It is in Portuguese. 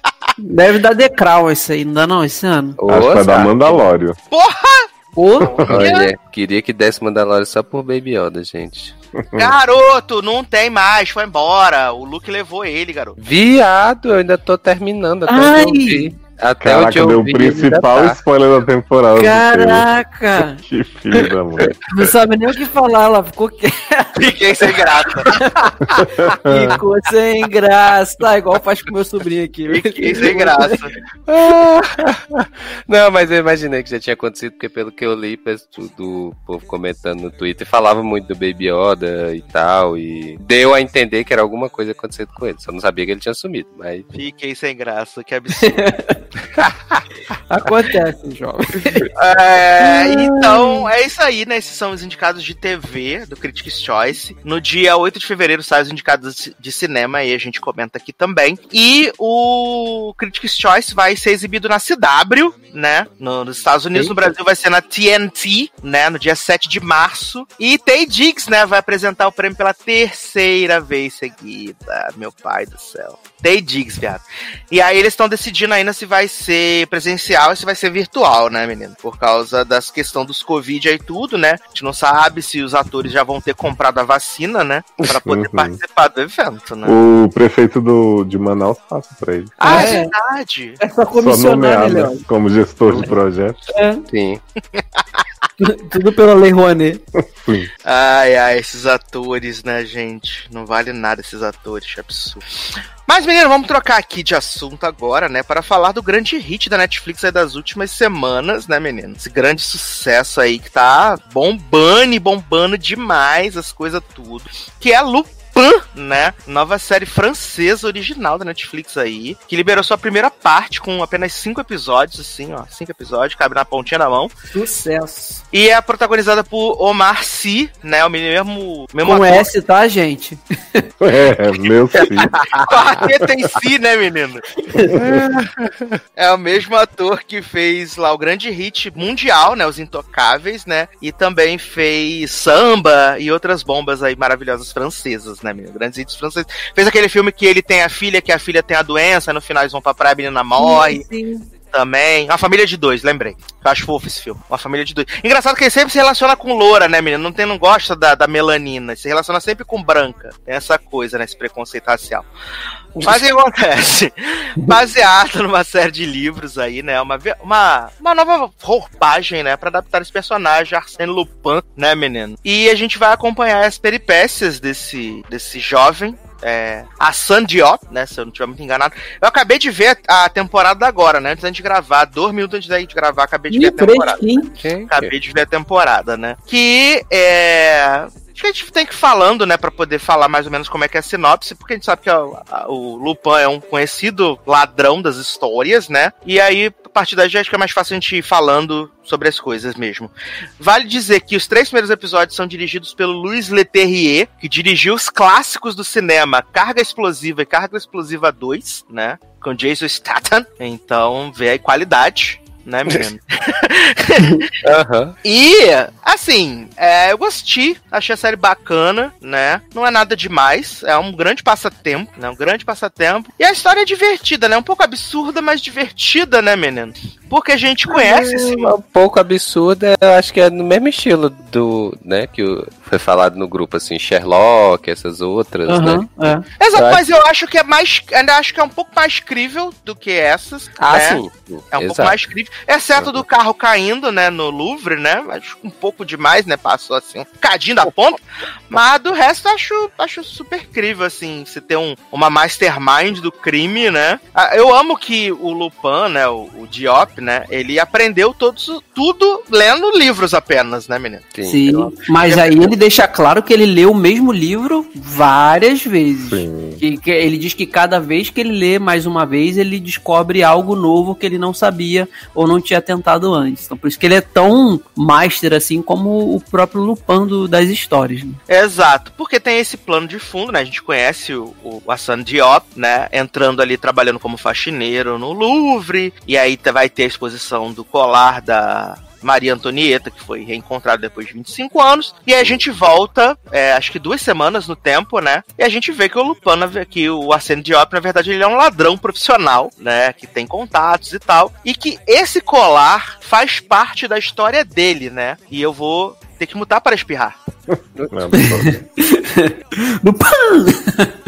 Deve dar decral isso aí, não dá não, esse ano? Acho que vai dar Ozark. Mandalório. Ô, Olha, queria que desse Mandalorian só por Baby Yoda, gente. Garoto, não tem mais, foi embora. O Luke levou ele, garoto. Viado, eu ainda tô terminando até Ai. Até Caraca, eu deu o principal tá. spoiler da temporada. caraca! Que filho da mãe. Não sabe nem o que falar, ela ficou, que- Fiquei sem graça. ficou sem graça. Tá igual faz com meu sobrinho aqui. Fiquei sem graça. Não, mas eu imaginei que já tinha acontecido, porque pelo que eu li do povo comentando no Twitter, falava muito do Baby Yoda e tal, e deu a entender que era alguma coisa acontecendo com ele. Só não sabia que ele tinha sumido, mas Fiquei sem graça, que absurdo. Acontece, jovem. É, então, é isso aí, né? Esses são os indicados de TV do Critics' Choice. No dia 8 de fevereiro saem os indicados de cinema e a gente comenta aqui também. E o Critics' Choice vai ser exibido na CW, né? No- nos Estados Unidos, no. Brasil vai ser na TNT, né? No dia 7 de março. E Tay Diggs, né? Vai apresentar o prêmio pela terceira vez seguida. Meu pai do céu. Tay Diggs, viado. E aí eles estão decidindo ainda se vai ser presencial ou se vai ser virtual, né, menino? Por causa das questões dos Covid aí tudo, né? A gente não sabe se os atores já vão ter comprado a vacina, né? Pra poder Uhum. participar do evento, né? O prefeito do, de Manaus passa pra ele. Ah, é É. verdade. É só Só comissionar, né, nomeado Léo? como gestor de projeto. É, sim. tudo, pela Lei Rouanet. Ai, ai, esses atores, né, gente? Não vale nada esses atores, é absurdo. Mas, menino, vamos trocar aqui de assunto agora, né? Para falar do grande hit da Netflix aí das últimas semanas, né, menino? Esse grande sucesso aí que tá bombando e bombando demais as coisas tudo. Que é Lupin, né? Nova série francesa original da Netflix aí. Que liberou sua primeira parte com apenas cinco episódios, assim, ó. Cinco episódios, cabe na pontinha da mão. Sucesso. E é protagonizada por Omar Sy, né? O mesmo. mesmo Com ator. S, tá, gente? É, meu filho. Quarteto em si, né, menino? É o mesmo ator que fez lá o grande hit mundial, né? Os Intocáveis, né? E também fez Samba e outras bombas aí maravilhosas francesas, né, menino? Grandes hits franceses. Fez aquele filme que ele tem a filha, que a filha tem a doença, no final eles vão pra praia, a menina morre. Sim. também. Uma família de dois, lembrei. Eu acho fofo esse filme. Uma família de dois. Engraçado que ele sempre se relaciona com loura, né, menina? Não, tem, não gosta da, da melanina. Se relaciona sempre com branca. Tem essa coisa, né? Esse preconceito racial. Mas o que acontece? Baseado numa série de livros aí, né? Uma, uma, uma nova roupagem, né? Pra adaptar esse personagem, Arsène Lupin, né, menino? E a gente vai acompanhar as peripécias desse, desse jovem, é, a Sandiop, né? Se eu não estiver muito enganado. Eu acabei de ver a temporada agora, né? Antes da gente gravar, dois minutos antes da gente gravar, acabei de ver a temporada. Acabei de ver a temporada, né? Que é Acho que a gente tem que ir falando, né, para poder falar mais ou menos como é que é a sinopse, porque a gente sabe que a, a, o Lupin é um conhecido ladrão das histórias, né? E aí, a partir daí, acho que é mais fácil a gente ir falando sobre as coisas mesmo. Vale dizer que os três primeiros episódios são dirigidos pelo Louis Leterrier, que dirigiu os clássicos do cinema Carga Explosiva e Carga Explosiva 2, né? Com Jason Statham. Então, vê aí qualidade né, menino? uhum. E, assim, é, eu gostei, achei a série bacana, né? Não é nada demais, é um grande passatempo, né? Um grande passatempo. E a história é divertida, né? Um pouco absurda, mas divertida, né, menino? Porque a gente conhece é, esse... Um pouco absurda, eu acho que é no mesmo estilo do, né, que foi falado no grupo, assim, Sherlock, essas outras, uhum, né? É. Exato, eu mas acho... eu acho que é mais, ainda acho que é um pouco mais crível do que essas, Ah, né? sim. É um Exato. pouco mais crível. Exceto do carro caindo, né, no Louvre, né? Acho um pouco demais, né? Passou assim, um cadinho da ponta. Mas do resto, acho, acho super crível, assim, você ter um, uma mastermind do crime, né? Ah, eu amo que o Lupin, né, o, o Diop, né, ele aprendeu todos, tudo lendo livros apenas, né, menino? Sim, Sim mas aí ele deixa claro que ele lê o mesmo livro várias vezes. Que, que ele diz que cada vez que ele lê mais uma vez, ele descobre algo novo que ele não sabia ou não tinha tentado antes. Então por isso que ele é tão master assim como o próprio Lupin do, das histórias. Né? Exato, porque tem esse plano de fundo, né? A gente conhece o, o Hassan Diop, né? Entrando ali trabalhando como faxineiro no Louvre, e aí vai ter a exposição do colar da Maria Antonieta, que foi reencontrada depois de 25 anos. E aí a gente volta, é, acho que duas semanas no tempo, né? E a gente vê que o Lupin, que o Arsène Diop, na verdade, ele é um ladrão profissional, né? Que tem contatos e tal. E que esse colar faz parte da história dele, né? E eu vou ter que mutar para espirrar. Pão!